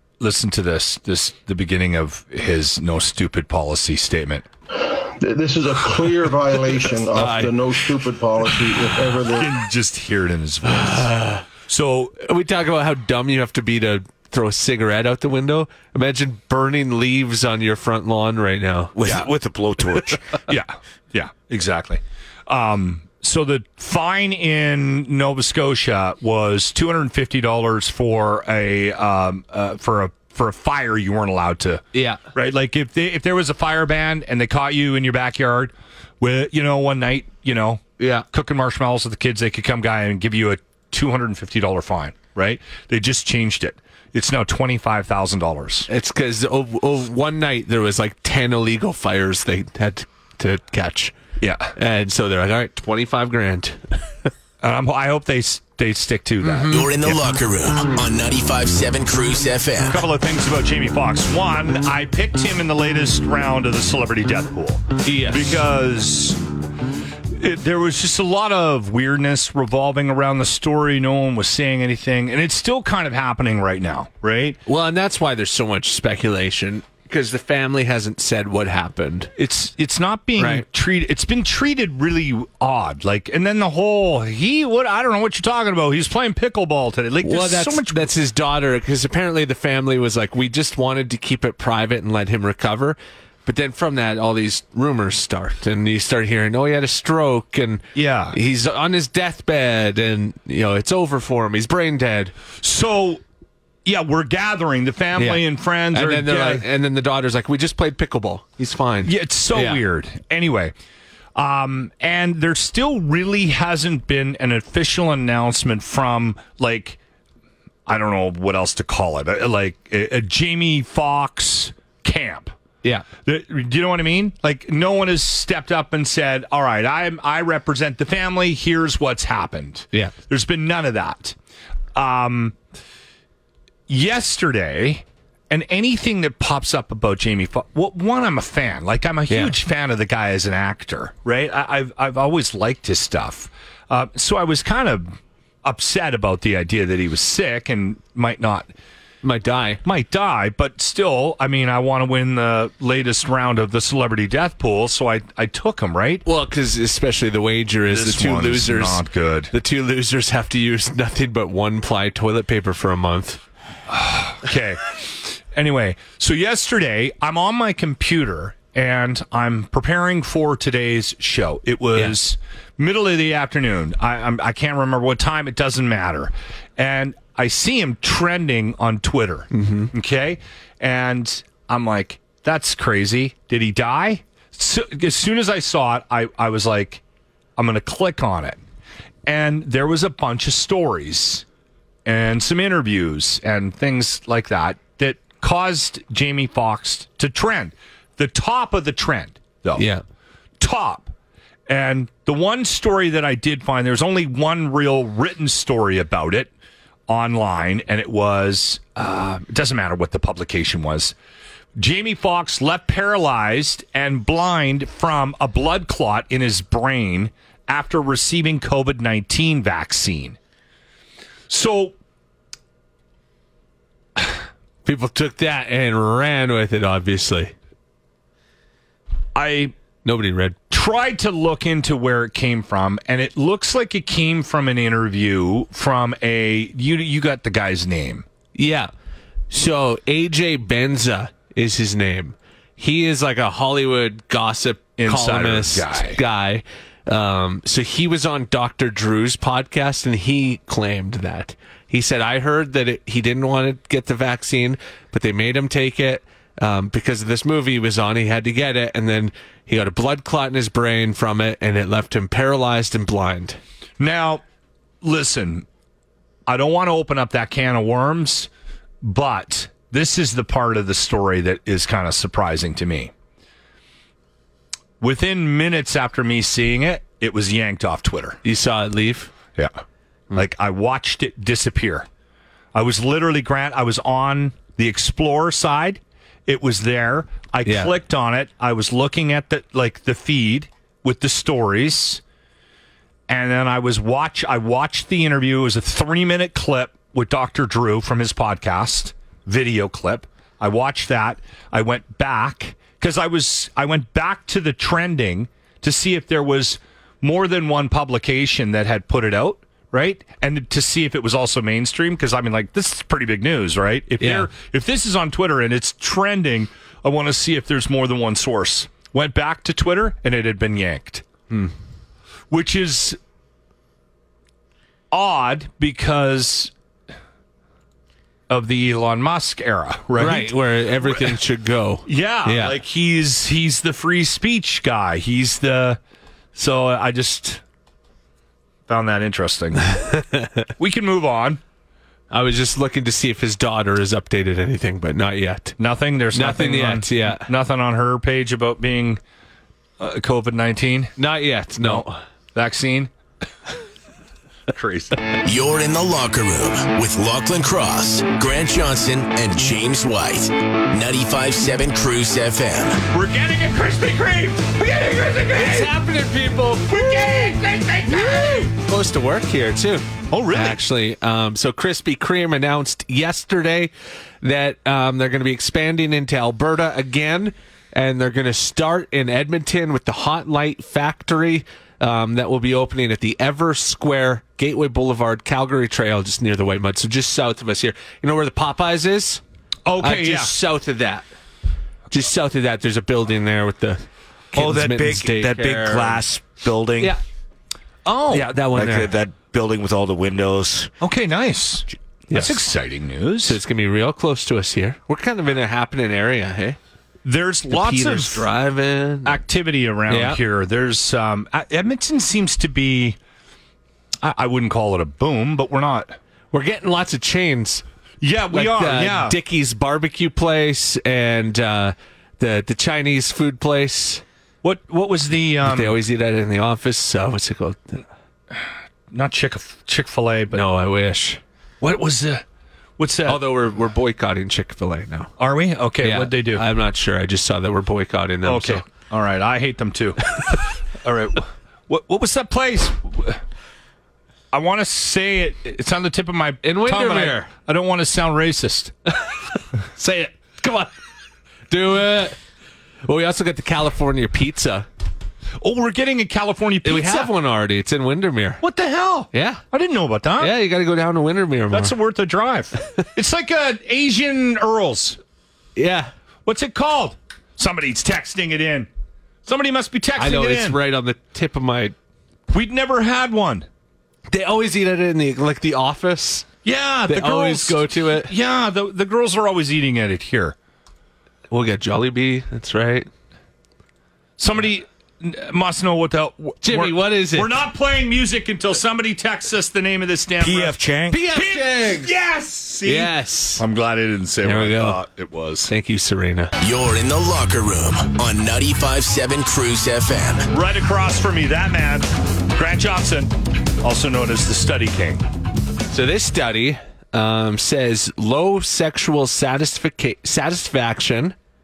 Listen to this. This the beginning of his no stupid policy statement. Th- This is a clear violation of the no stupid policy, if ever there You can just hear it in his voice. So We talk about how dumb you have to be to throw a cigarette out the window. Imagine burning leaves on your front lawn right now. with with a blowtorch. yeah, yeah, exactly. Um, so the fine in Nova Scotia was two hundred and fifty dollars for a um, uh, for a for a fire you weren't allowed to. Yeah. right. Like if they, if there was a fire ban and they caught you in your backyard with you know one night you know Yeah. cooking marshmallows with the kids, they could come guy and give you a two hundred and fifty dollar fine. Right? They just changed it. It's now twenty five thousand dollars. It's because oh, oh, one night there was like 10 illegal fires they had to catch. Yeah. And so they're like, all right, 25 grand. And I'm, I hope they s- they stick to that. You're in the locker room on 95.7 Cruise FM. couple of things about Jamie Foxx. One, I picked him in the latest round of the Celebrity Death Pool. Yes. Because it, there was just a lot of weirdness revolving around the story. No one was saying anything. And it's still kind of happening right now, right? Well, and that's why there's so much speculation because the family hasn't said what happened. It's it's not being Right. treated. It's been treated really odd. Like, and then the whole he what I don't know what you're talking about. He was playing pickleball today. Like, Well, there's that's so much that's his daughter because apparently the family was like, we just wanted to keep it private and let him recover. But then from that, all these rumors start, and you start hearing, oh, he had a stroke, and Yeah. he's on his deathbed, and you know it's over for him. He's brain dead. So, yeah, we're gathering the family Yeah. and friends. And are, then they're yeah. like, and then the daughter's like, we just played pickleball. He's fine. Yeah, it's so Yeah. weird. Anyway, um, and there still really hasn't been an official announcement from like I don't know what else to call it, uh, like a, a Jamie Fox camp. yeah. The- Do you know what I mean? Like no one has stepped up and said, "All right, I I represent the family. Here's what's happened." Yeah. there's been none of that. Um, yesterday, and anything that pops up about Jamie Foxx, well, one, I'm a fan. Like I'm a Yeah. huge fan of the guy as an actor, right? I, I've I've always liked his stuff. Uh, so I was kind of upset about the idea that he was sick and might not Might die. might die, but still, I mean, I want to win the latest round of the celebrity death pool, so I I took him, right? Well, because especially the wager is This the two one is losers. not good. The two losers have to use nothing but one ply toilet paper for a month. Okay. anyway, so yesterday I'm on my computer and I'm preparing for today's show. It was middle of the afternoon. I I'm, I can't remember what time. It doesn't matter. And I see him trending on Twitter. Okay, and I'm like, that's crazy. Did he die? So, as soon as I saw it, I, I was like, I'm going to click on it. And there was a bunch of stories and some interviews and things like that that caused Jamie Foxx to trend. The top of the trend, though. Top. And the one story that I did find, there's only one real written story about it online, and it was, uh, it doesn't matter what the publication was. Jamie Foxx left paralyzed and blind from a blood clot in his brain after receiving COVID 19 vaccine. So People took that and ran with it, obviously. I Nobody read. tried to look into where it came from, and it looks like it came from an interview from a you. You got the guy's name. Yeah. So AJ Benza is his name. He is like a Hollywood gossip Insider columnist guy. Um, so he was on Dr. Drew's podcast and he claimed that. He said, I heard that it, he didn't want to get the vaccine, but they made him take it um, because of this movie he was on. He had to get it. And then he got a blood clot in his brain from it and it left him paralyzed and blind. Now, listen, I don't want to open up that can of worms, but this is the part of the story that is kind of surprising to me. Within minutes after me seeing it, it was yanked off Twitter. You saw it leave? Yeah. Like I watched it disappear. I was literally Grant, I was on the Explorer side. It was there. I Yeah. clicked on it. I was looking at the like the feed with the stories. And then I was watch I watched the interview. It was a 3-minute clip with Dr. Drew from his podcast, video clip. I watched that. I went back cuz I was I went back to the trending to see if there was more than one publication that had put it out, right? And to see if it was also mainstream, because I mean, like this is pretty big news, right? If Yeah. you're if this is on Twitter and it's trending, I want to see if there's more than one source. Went back to Twitter and it had been yanked, which is odd because of the Elon Musk era, right? Right, where everything should go. Yeah, Yeah. like he's he's the free speech guy. He's the so I just found that interesting. we can move on. I was just looking to see if his daughter has updated anything, but not yet. Nothing. There's nothing, Nothing on, yet, yeah. Nothing on her page about being uh, COVID nineteen Not yet. No. vaccine. Crazy. You're in the locker room with Lachlan Cross, Grant Johnson, and James White. 95.7 Cruise FM. We're getting a Krispy Kreme. We're getting a Krispy Kreme. It's happening, people. We're getting a Krispy Kreme. Close to work here too. Oh, really? Actually, um, so Krispy Kreme announced yesterday that um, they're going to be expanding into Alberta again, and they're going to start in Edmonton with the Hot Light Factory um, that will be opening at the Ever Square Gateway Boulevard Calgary Trail, just near the White Mud, so just south of us here. You know where the Popeyes is? Uh, Okay, just yeah. south of that. Just south of that, there's a building there with the. Oh, Kittens that big Mittens that big Daycare. glass building. Yeah. Oh. Yeah, that one Like there. that, that building with all the windows. Okay, nice. That's Yes. exciting news. So it's gonna be real close to us here. We're kind of in a happening area, hey? There's lots Peter's of driving. activity around Yeah. here. There's um, uh, Edmonton seems to be. I, I wouldn't call it a boom, but we're not. We're getting lots of chains. Yeah, we Like are. the yeah, Dickie's barbecue place and uh, the the Chinese food place. what what was the um, They always eat at it in the office. Uh, what's it called? not Chick Chick Fil A, but No, I wish. what was the what's that? Although we're we're boycotting Chick Fil A now. are we okay? What'd they do? I'm not sure. I just saw that we're boycotting them. okay, so- all right. I hate them too. all right, what what was that place? I want to say it. It's on the tip of my In tongue, but I- Windermere. I don't want to sound racist. Say it. Come on. Do it. Well, we also got the California pizza. Oh, we're getting a California pizza. We have one already. It's in Windermere. What the hell? Yeah. I didn't know about that. Yeah, you got to go down to Windermere. More. That's worth a drive. it's like a Asian Earls. yeah. What's it called? Somebody's texting it in. Somebody must be texting I know it it's in. right on the tip of my. We'd never had one. They always eat it in the like the office. Yeah, They the always girls go to it. Yeah, the the girls are always eating at it here. We'll get Jollibee. That's right. Somebody n- must know what the wh- Jimmy, we're- what is it? We're not playing music until somebody texts us the name of this damn. PF restaurant. Chang. PF Yes. See? Yes. I'm glad I didn't say There what we I go. thought it was. Thank you, Serena. You're in the locker room on 95.7 Cruise FM. Right across from me, that man, Grant Johnson, also known as the Study King. So this study um, says low sexual satisfica- satisfaction